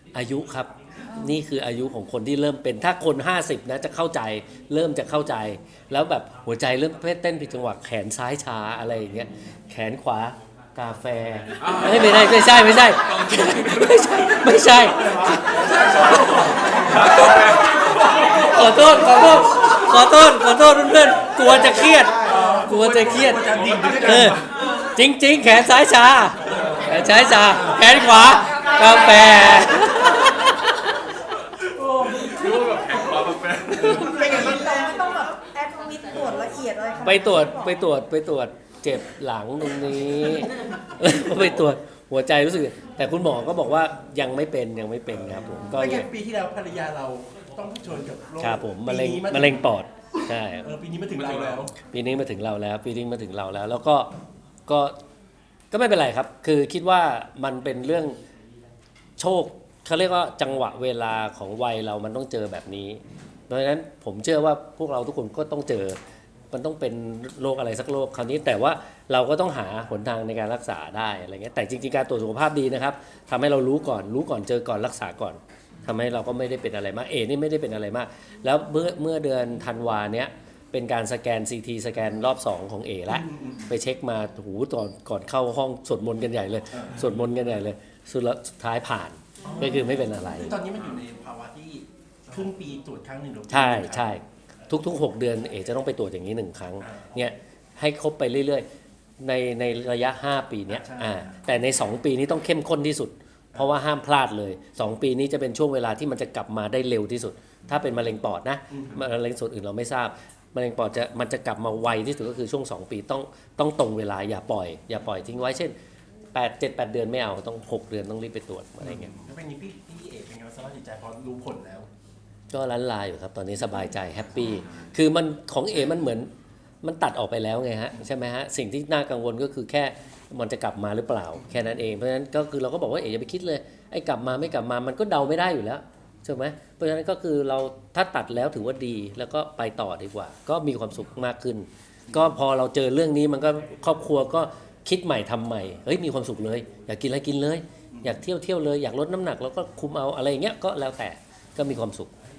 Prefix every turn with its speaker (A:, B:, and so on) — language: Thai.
A: อายุครับ นี่คืออายุของคนที่เริ่มเป็นถ้าคน 50 นะจะเข้าใจ เริ่มจะเข้าใจ แล้วแบบหัวใจเริ่มเต้นผิดจังหวะแขนซ้ายชาอะไรอย่างเงี้ยแขนขวากาแฟเอ้ยไม่ใช่ไม่ใช่ไม่ใช่ไม่ใช่ไม่ใช่ ขอโทษขอโทษขอโทษขอโทษเพื่อนๆกลัวจะเครียดกลัวจะเครียด
B: จะดิ่งไปด้วยกั
A: เอนอ จริง ๆ แขนซ้ายชา แขนซ้ายชา แขนขวากาแฟ
C: รู้ว่าแบบแข็งกว่าแบบแฟน
B: เป็นไงบ้าง
D: แต่ไม่ต้องแบบแอดมิดตรวจละเอียดอะไรขนาดนั้น
A: ไปตรวจไปตรวจไปตรวจเจ็บหลังตรงนี้ก็ไปตรวจหัวใจรู้สึก แต่คุณหมอก็บอกว่ายังไม่เป็นยังไม่เป็นครับผมก็
B: ไม่ไง
A: ยัง
B: ปีที่แล้วภรรยาเราต้องเผชิญกับโรค
A: ครับผมมะเร็ง
B: ปีนี้
A: มะเร็งปอดใช่
B: เออปีนี้มาถึงเราแล้ว
A: ปีนี้มาถึงเราแล้วปีนี้มาถึงเราแล้ว แล้วก็ ก็ก็ไม่เป็นไรครับ คือคิดว่ามันเป็นเรื่องโชคเขาเรียกว่าจังหวะเวลาของวัยเรามันต้องเจอแบบนี้ เพราะฉะนั้นผมเชื่อว่าพวกเราทุกคนก็ต้องเจอ มันต้องเป็นโรคอะไรสักโรคคราวนี้แต่ว่าเราก็ต้องหาหนทางในการรักษาได้อะไรเงี้ย แต่จริงๆการตรวจสุขภาพดีนะครับทำให้เรารู้ก่อน รู้ก่อนเจอก่อนรักษาก่อนทำให้เราก็ไม่ได้เป็นอะไรมาก เอ นี่ไม่ได้เป็นอะไรมาก แล้วเมื่อเมื่อเดือนธันวาเนี้ย เป็นการสแกน CT สแกนรอบ 2 ของเอแล้วไปเช็คมาหูตอนก่อนเข้าห้องสวดมนต์กันใหญ่เลยสวดมนต์กันใหญ่เลยสุดละสุดท้ายผ่านก็คือไม่เป็นอะไร
B: ซึ่งตอนนี้มันอยู่ในภาวะที่ครึ่งปีตรวจครั้งหนึ่งหรือ
A: ใช่ใช่ทุกๆ 6 เดือนเอจะต้องไปตรวจอย่างนี้หนึ่งครั้งเนี่ยให้ครบไปเรื่อยๆ ในในระยะ 5 ปีเนี้ยอ่าแต่ใน 2 ปีนี้ต้องเข้มข้นที่สุด เพราะว่าห้ามพลาดเลย 2 ปีนี้จะเป็นช่วงเวลาที่มันจะกลับมาได้เร็วที่สุด ถ้าเป็นมะเร็งปอดนะมะเร็งส่วนอื่นเราไม่ทราบ มะเร็งปอดจะมันจะกลับมาไวที่สุดก็คือช่วง 2 ปีต้องต้องตรงเวลาอย่าปล่อย อย่าปล่อยทิ้งไว้เช่น8 7 8 เดือนไม่เอาต้อง 6 เดือนต้องรีบไปตรวจอะไรเงี้ย
B: แล้วเป็นนี้พี่พี่เอกเป็นไงบ้างสภาพจิตใจพอรู้ผลแล้ว
A: ก็ล้านลาอยู่ครับตอนนี้สบายใจแฮปปี้คือมันของเอมันเหมือนมันตัดออกไปแล้วไงฮะใช่ไหมฮะสิ่งที่น่ากังวลก็คือแค่มันจะกลับมาหรือเปล่า แค่นั้นเองเพราะฉะนั้นก็คือเราก็บอกว่าเอ๋อย่าไปคิดเลยไอ้กลับมาไม่กลับมามันก็เดาไม่ได้อยู่แล้ว ใช่ไหมเพราะฉะนั้นก็คือเราถ้าตัดแล้วถือว่าดีแล้วก็ไปต่อดีกว่า ก็มีความสุขมากขึ้น ก็พอเราเจอเรื่องนี้มันก็ครอบครัวก็คิดใหม่ทำใหม่เฮ้ยมีความสุขเลย อยากกินอะไรกินเลย อยากเที่ยวเที่ยวเลยอยากลดน้ำหนัก แล้วก็คุมเอาอะไรอย่างเงี้ยก็แล้วแต่ก็มีความสุข